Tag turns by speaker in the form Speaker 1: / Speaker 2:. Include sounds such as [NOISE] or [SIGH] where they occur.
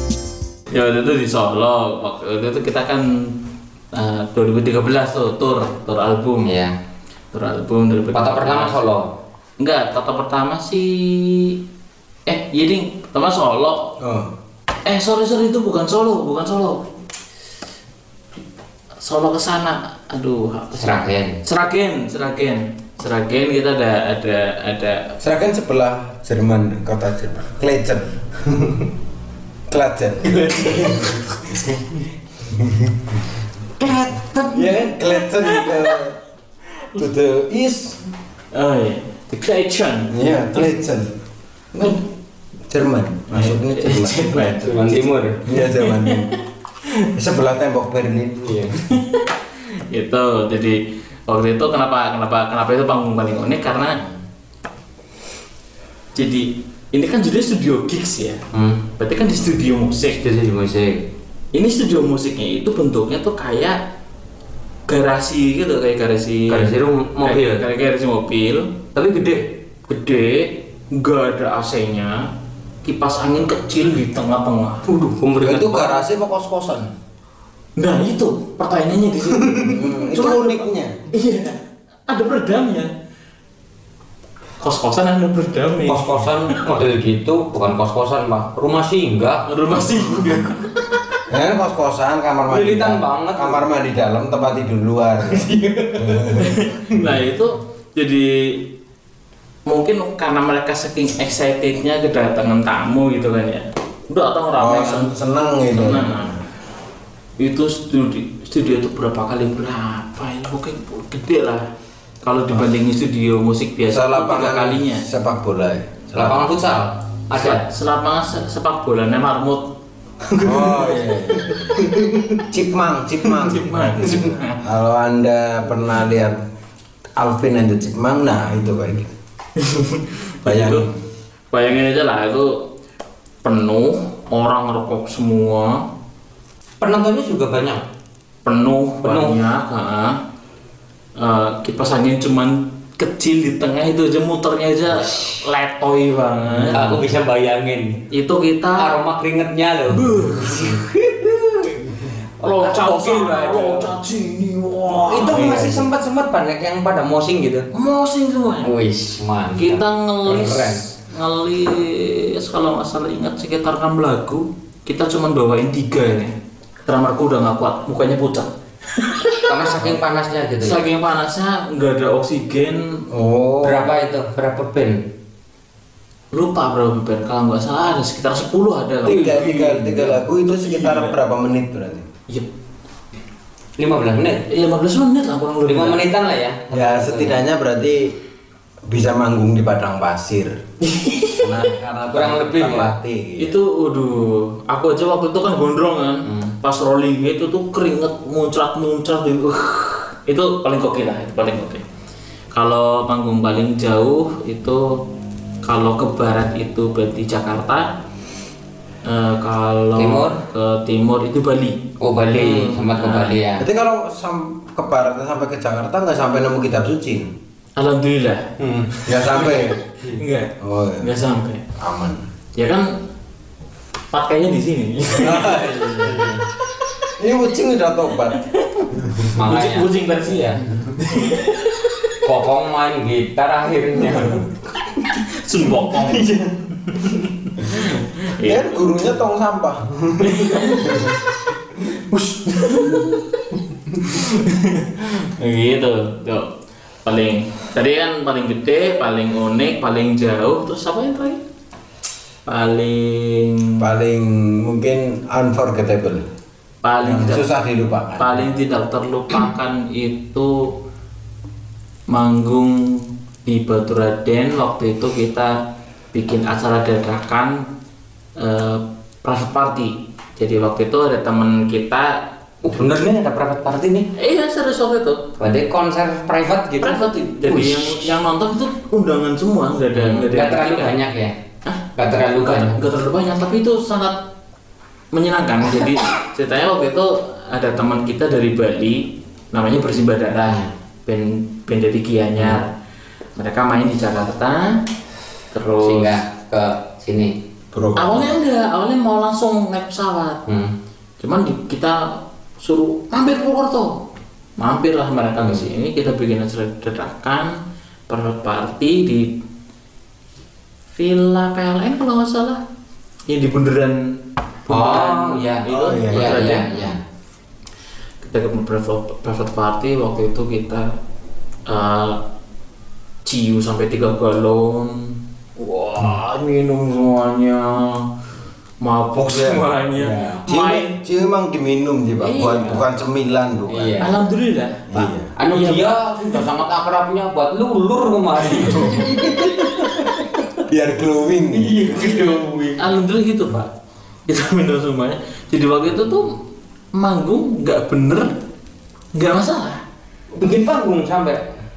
Speaker 1: Ya waktu itu di Solo, waktu itu kita kan eh, 2013 tuh tour, tour album.
Speaker 2: Iya.
Speaker 1: Tour album 2013.
Speaker 2: Foto pertama Solo.
Speaker 1: Enggak, foto pertama sih eh iya ding, pertama Solo.
Speaker 3: Oh
Speaker 1: Eh sorry sorry itu bukan Solo, bukan Solo. Solo ke sana. Aduh, apa sih?
Speaker 2: Seragen.
Speaker 1: Seragen, Seragen. Seragen kita ada ada ada
Speaker 4: Seragen sebelah Jerman, kota Jerman. Kleten. Klaten.
Speaker 1: Klaten.
Speaker 4: Ya kan Kleten ke to the east.
Speaker 1: Oh iya, The Klaten.
Speaker 4: Ya, Kleten. Kan Jerman, masuknya [LAUGHS] Jerman.
Speaker 2: Jerman Timur.
Speaker 4: Iya, Jerman. Sebelah tembok Berlin.
Speaker 2: Iya. [LAUGHS]
Speaker 1: itu jadi waktu itu kenapa kenapa kenapa itu panggung paling unik karena jadi ini kan jadi studio gigs ya
Speaker 2: Hmm.
Speaker 1: berarti kan di studio musik
Speaker 2: Itu di musik.
Speaker 1: ini studio musiknya itu bentuknya tuh kayak garasi gitu kayak garasi
Speaker 2: Garasi mobil.
Speaker 1: kayak, kayak garasi mobil
Speaker 2: Tapi gede.
Speaker 1: gede nggak ada AC-nya kipas angin kecil di tengah-tengah
Speaker 2: Waduh,
Speaker 4: Itu garasi apa kos-kosan?
Speaker 1: nah itu pertanyaannya di sini [LAUGHS]
Speaker 4: Hmm, itu uniknya.
Speaker 1: Iya, ada peredamnya. Kos-kosan ada peredamnya.
Speaker 2: Kos-kosan model gitu, bukan kos-kosan, Pak. Rumah singgah.
Speaker 1: Rumah singgah.
Speaker 4: Ya kan kos-kosan, kamar mandi.
Speaker 2: Militan
Speaker 4: dalam-
Speaker 2: banget.
Speaker 4: Kamar mandi dalam, tempat tidur luar. [LAUGHS]
Speaker 1: nah itu jadi mungkin karena mereka saking excitednya kedatangan tamu gitu kan ya. Udah atau
Speaker 4: Oh,
Speaker 1: ramai
Speaker 4: sen- seneng gitu.
Speaker 1: Nah, itu studio studio itu berapa kali berapa ya mungkin gede lah kalau dibandingin studio musik biasa tiga kalinya
Speaker 4: sepak bola. ya?
Speaker 2: Lapangan futsal. Ada.
Speaker 1: selapangan se- sepak bola marmut
Speaker 4: Oh iya. Cipmang, Cipmang.
Speaker 1: Cipmang, Cipmang.
Speaker 4: Kalau anda pernah lihat Alvin and the Cipmang, nah itu kayak gitu. Bayangin.
Speaker 1: bayangin aja lah itu penuh orang ngerokok semua
Speaker 2: Penontonnya juga banyak.
Speaker 1: penuh,
Speaker 2: Penuh.
Speaker 1: banyak ha. Eh, kipas angin cuman kecil di tengah itu aja muternya aja letoy banget
Speaker 2: Aku bisa bayangin.
Speaker 1: itu kita
Speaker 2: Aroma keringetnya loh. [LAUGHS]
Speaker 1: loncat sana, loncat sini wah
Speaker 2: itu masih sempat sempat banyak yang pada mosing gitu.
Speaker 1: mosing semua
Speaker 2: Wis, mantap.
Speaker 1: kita ngelis
Speaker 2: Keren.
Speaker 1: ngelis kalau nggak salah ingat sekitar 6 lagu kita cuma bawain tiga ini drummerku udah nggak kuat mukanya pucat
Speaker 2: Karena saking panasnya gitu. ya.
Speaker 1: saking panasnya nggak ada oksigen
Speaker 4: Oh.
Speaker 2: Berapa itu? Berapa band?
Speaker 1: lupa berapa band kalau nggak salah ada sekitar 10 ada
Speaker 4: Tiga, tiga, tiga lagu itu sekitar berapa menit berarti?
Speaker 1: Yep.
Speaker 2: 15 menit.
Speaker 1: 15 menit lah kurang lebih
Speaker 2: 5 menitan lah ya.
Speaker 4: Ya setidaknya berarti bisa manggung di padang pasir. Karena, [LAUGHS] karena
Speaker 2: Kurang lebih ya.
Speaker 1: itu waduh aku aja waktu itu kan gondrong kan
Speaker 2: Hmm.
Speaker 1: pas rolling itu tuh keringet muncrat muncrat gitu. itu paling gokil lah itu paling gokil kalau panggung paling jauh itu kalau ke barat itu berarti Jakarta Eh, kalau
Speaker 2: Timur?
Speaker 1: ke timur itu Bali
Speaker 2: Oh Bali, sempat ke Bali ya.
Speaker 4: Berarti kalau sam- ke barat sampai ke Jakarta nggak sampai nemu kitab suci?
Speaker 1: Alhamdulillah
Speaker 4: Nggak sampai. [LAUGHS]
Speaker 1: enggak
Speaker 4: Oh iya.
Speaker 1: enggak sampai
Speaker 4: Aman.
Speaker 1: ya kan pakainya di sini [LAUGHS]
Speaker 4: Ini kucing udah tobat.
Speaker 1: kucing,
Speaker 2: Makanya.
Speaker 1: kucing versi ya
Speaker 2: Kokong main gitar akhirnya.
Speaker 1: sun bokong [LAUGHS]
Speaker 4: Ya gurunya tong sampah.
Speaker 1: gitu. Tuh. Paling tadi kan paling gede paling unik paling jauh. Terus apa yang terakhir paling
Speaker 4: Paling mungkin unforgettable.
Speaker 1: paling
Speaker 4: Yang
Speaker 1: tidak
Speaker 4: susah dilupakan.
Speaker 1: paling tidak terlupakan itu manggung di Batu Raden waktu itu kita bikin acara dadakan eh, private party jadi waktu itu ada temen kita
Speaker 2: Oh bener nih ada private party nih.
Speaker 1: eh iya serius waktu itu
Speaker 2: Berarti konser private gitu.
Speaker 1: private jadi yang yang nonton itu undangan semua nggak ada nggak ada
Speaker 2: Gak terlalu
Speaker 1: ketiga.
Speaker 2: banyak ya.
Speaker 1: Hah?
Speaker 2: Gak terlalu
Speaker 1: Nggak-
Speaker 2: banyak.
Speaker 1: nggak terlalu banyak tapi itu sangat menyenangkan jadi [COUGHS] ceritanya waktu itu ada teman kita dari Bali namanya Bersimbah Darah band band dari Gianyar mereka main di Jakarta terus
Speaker 2: Sehingga ke sini.
Speaker 4: Bro.
Speaker 1: awalnya enggak awalnya mau langsung naik pesawat
Speaker 2: Hmm.
Speaker 1: cuman di- kita suruh mampir ke Purwokerto mampirlah mereka ke sini kita bikin acara dadakan private party di Villa PLN kalau nggak salah yang di bundaran
Speaker 2: Oh iya,
Speaker 1: itu
Speaker 4: Oh, iya,
Speaker 2: iya,
Speaker 1: bundaran
Speaker 2: iya,
Speaker 1: ya.
Speaker 2: iya.
Speaker 1: kita ke private, private party waktu itu kita uh, ciu sampai tiga galon wah minum semuanya mabok semuanya
Speaker 4: Cium,
Speaker 1: main
Speaker 4: cium emang diminum sih pak, bukan,
Speaker 1: Iya.
Speaker 4: bukan cemilan bukan.
Speaker 2: Iya.
Speaker 1: alhamdulillah
Speaker 4: Iya.
Speaker 2: Anu
Speaker 1: Iya,
Speaker 2: dia sudah sangat akrabnya buat lulur kemarin. [LAUGHS]
Speaker 4: Biar glowing.
Speaker 1: Iya, alhamdulillah gitu pak kita minum semuanya jadi waktu itu tuh manggung nggak bener nggak masalah
Speaker 2: Bikin panggung sampai.